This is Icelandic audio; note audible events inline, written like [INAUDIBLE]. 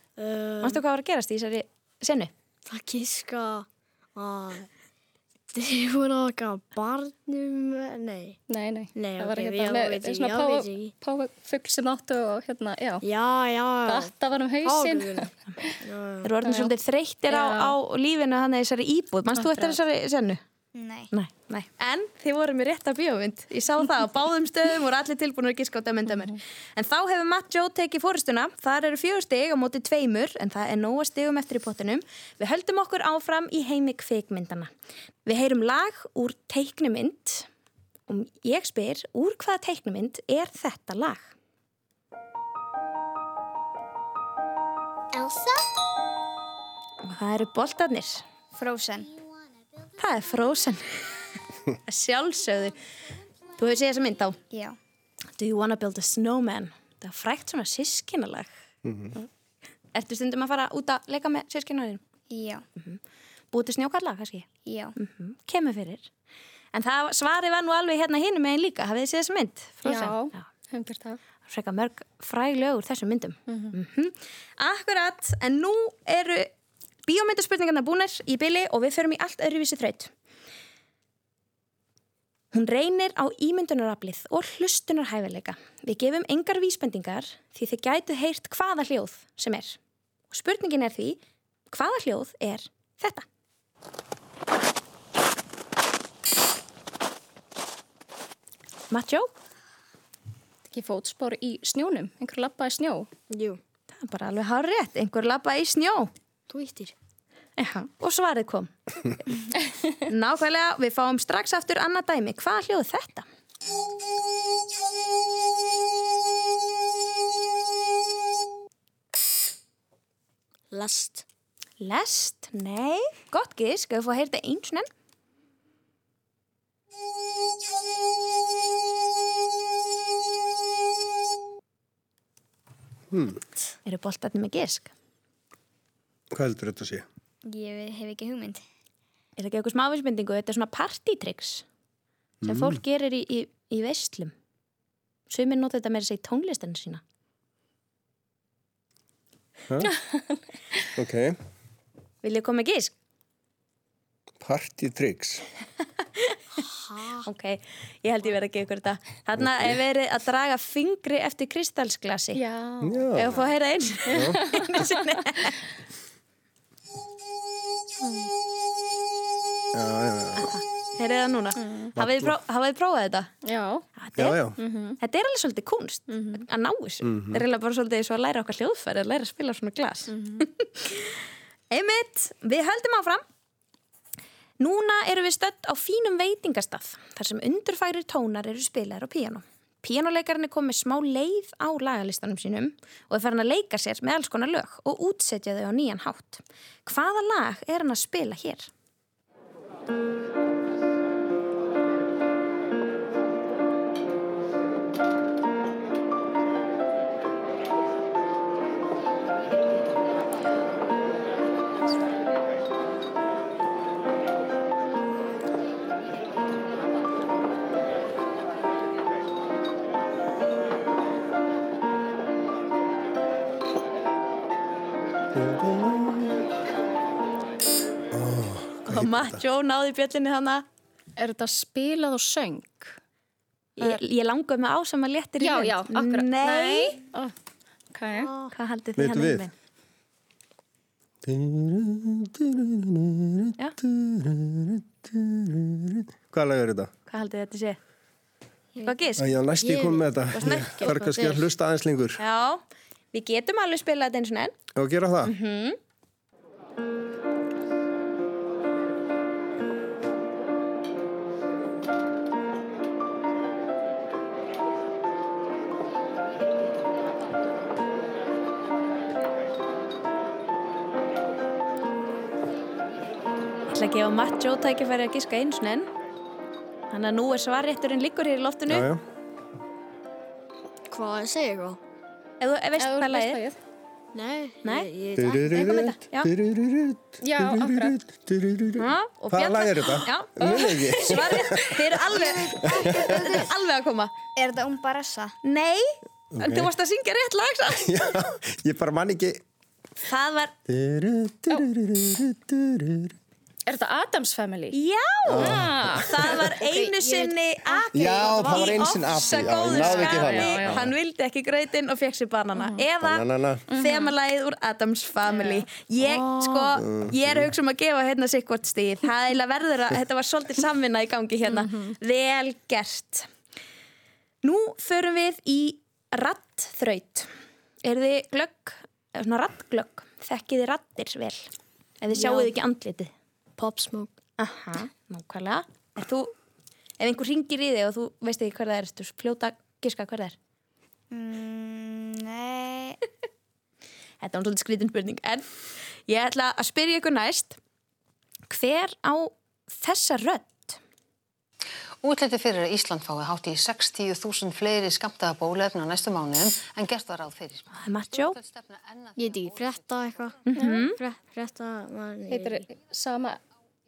Uh, Manstu hvað var að gerast í þessari senu? það gíska að þið voru að gaf barnum, nei. Nei, nei. Nei, það var ok, hérna já, með- veit ekki, svona já, páfa- veit ekki. páfugl sem áttu og hérna, já. Já, já, já. Þetta var um hausinn. [LAUGHS] Hálugunum. Þeir voru orðin svolítið þreyttir á, á lífinu hann eða þessari íbúð Manst þú eftir þessari senu? Nei. Nei, nei. En þið voru með rétta bíómynd. Ég sá það [LAUGHS] á báðum stöðum og allir tilbúinur að gíska á dömend dömer. En þá hefur Matt Joe tekið fóristuna. Þar eru fjögur stig á móti tveimur en það er nóga stigum eftir í pottinum. Við höldum okkur áfram í heimi kvikmyndana. Við heyrum lag úr teiknumynd og ég spyr úr hvaða teiknumynd er þetta lag? Elsa? Það eru boltarnir. Frozen. Það er Frozen. Að Sjálfsögðu. Þú hefur séð þessa mynd á. Já. Do you wanna build a snowman? Það er frækt svona sískinalag. Ertu stundum að fara út að leika með sískinaðin? Já. Búið til snjókalla, kannski? Já. Mhm, kemur fyrir. En það svarið var nú alveg hérna hinum megin líka. Hafið þið séð þessu mynd? Frozen? Já, hefum gert það. Sveka mörg fræglög úr þessum myndum. Mm Akkurat, en nú eru bíómyndaspurningarna búnar í byli og við förum í allt öðruvísi þraut. Hún reynir á ímyndunaraflið og hlustunarhæfileika. Við gefum engar vísbendingar því þið gætu heyrt hvaða hljóð sem er. Og spurningin er því, hvaða hljóð er þetta? Mattjó? Ekki fótspor í snjónum, einhver lappa í snjó. Jú. Það er bara alveg hár rétt, einhver lappa í snjó. Þú íttir. Já. Og svarið [LAUGHS] kom. Nákvæmlega, við fáum strax aftur annað dæmi. Hvað hljóð er þetta? Last. Lest? Nei. Gott gísk, ef við fá að heyrta eins og enn. Hmm. Eru boltarnir með gísk? Hvað heldur þetta að sé? Ég hef ekki hugmynd. Er það ekki eitthvað smávismyndingu? Þetta er svona partytricks sem fólk gerir í, í, í veistlum. Sumir nota þetta meira að segja í tónlistinu sína. Ok, Viljið koma með gísk? party tricks. Ok, ég held ég verið að gefa ykkur þetta. Þarna er verið að draga fingri eftir kristalsglasi. Já, Ef Já, þú fá að heyra eins. einu sinni. já, já, já. [LAUGHS] Heyrið það núna. Hafið þið pró- hafið þið prófað þetta? já, Þetta já, er, Mhm. já. Mhm. þetta er alveg svolítið kunst að ná þessu. Þetta er eiginlega bara svolítið eins og að læra okkar hljóðfæri að læra að spila svona glas. [LAUGHS] Einmitt, við höldum áfram. Núna erum við stödd á fínum veitingastað þar sem undurfærir tónar eru spilaðir á píano. Píanoleikarinn er komið smá leið á lagalistanum sínum og er farin að leika sér með alls konar lög og útsetja þau á nýjan hátt. Hvaða lag er hann að spila hér? Og Mattjó náði bjöllinni þannig. er þetta spilað og söng? Ég, ég langaði með ásama léttir í Eh. Já, hönd. já, akkurat. Nei. Ó, ok, Ah. Hvað haldið þið Vitum hann við? um minn? Hvað lag er þetta? Hvað haldið þið þetta sé? Hvað gísk? Æ, Já, næst ég kom með þetta. varst Ég ekki þarf kannski að hlusta aðeins lengur. Já, við getum alveg spilað þetta eins og enn. Og gera það? Ég ætla að gefa Mattjó tækifæri að gíska eins og enn. Þannig að nú er svarrétturinn liggur hér í loftinu. Já, já. Hvað á ég að segja eitthvað? Ef þú ef veist Eða hvað þú veist lagið. lagið? Nei. Nei. Ég, ég, veit ekki. Durururut, Já. Ah. durururut, Já, akkurat. durururut, durururut. Já, og Hvaða Bjarna- lag er þetta? Já. Mér ekki. [LAUGHS] Svarrétt, þið eru alveg, þið eru alveg að koma. Er þetta um Barassa? Nei, en Ok. þú varst að syngja rétt lag [LAUGHS] samt. Já, ég bara man ekki. Það var, Dururut, durururut, durururut. Er þetta Adams Family? já, Ah. það var einu sinni Akri. Já, það var einu sinni api, já, ég náði ekki þannig. Mm. Já, já. Hann vildi ekki gröytin og fekk sér banana. Eða Bananana. Mhm. þemalægið úr Adams Family. Ég, sko, ég er að hugsa um að gefa hérna sig hvort stíð. Það er eiginlega verður að þetta var svolítið samvinna í gangi hérna. Mhm. Vel gert. Nú förum við í rattþraut. Er þið glögg, eða svona rattglögg? Þekkið þið rattir vel? Ef þið sjáuð ekki andlitið? Pop Smoke. Aha, nákvæmlega. Er þú, ef einhver ringir í þig og þú veist ekki hver það er, þú fljóta að giska hver það er. Mm, nei. Þetta var svolítið skrítin spurning, en ég ætla að spyrja ykkur næst. Hver á þessa rödd? Útliti fyrir að Ísland fái hátt í 60.000 fleiri skamtaða bólefni á næstu mánuðum en gert var ráð fyrir. Það er Mattjó. Ég veit ekki, frétta eitthvað. Mhm. Frétta, frétta, maður. Heitir sama,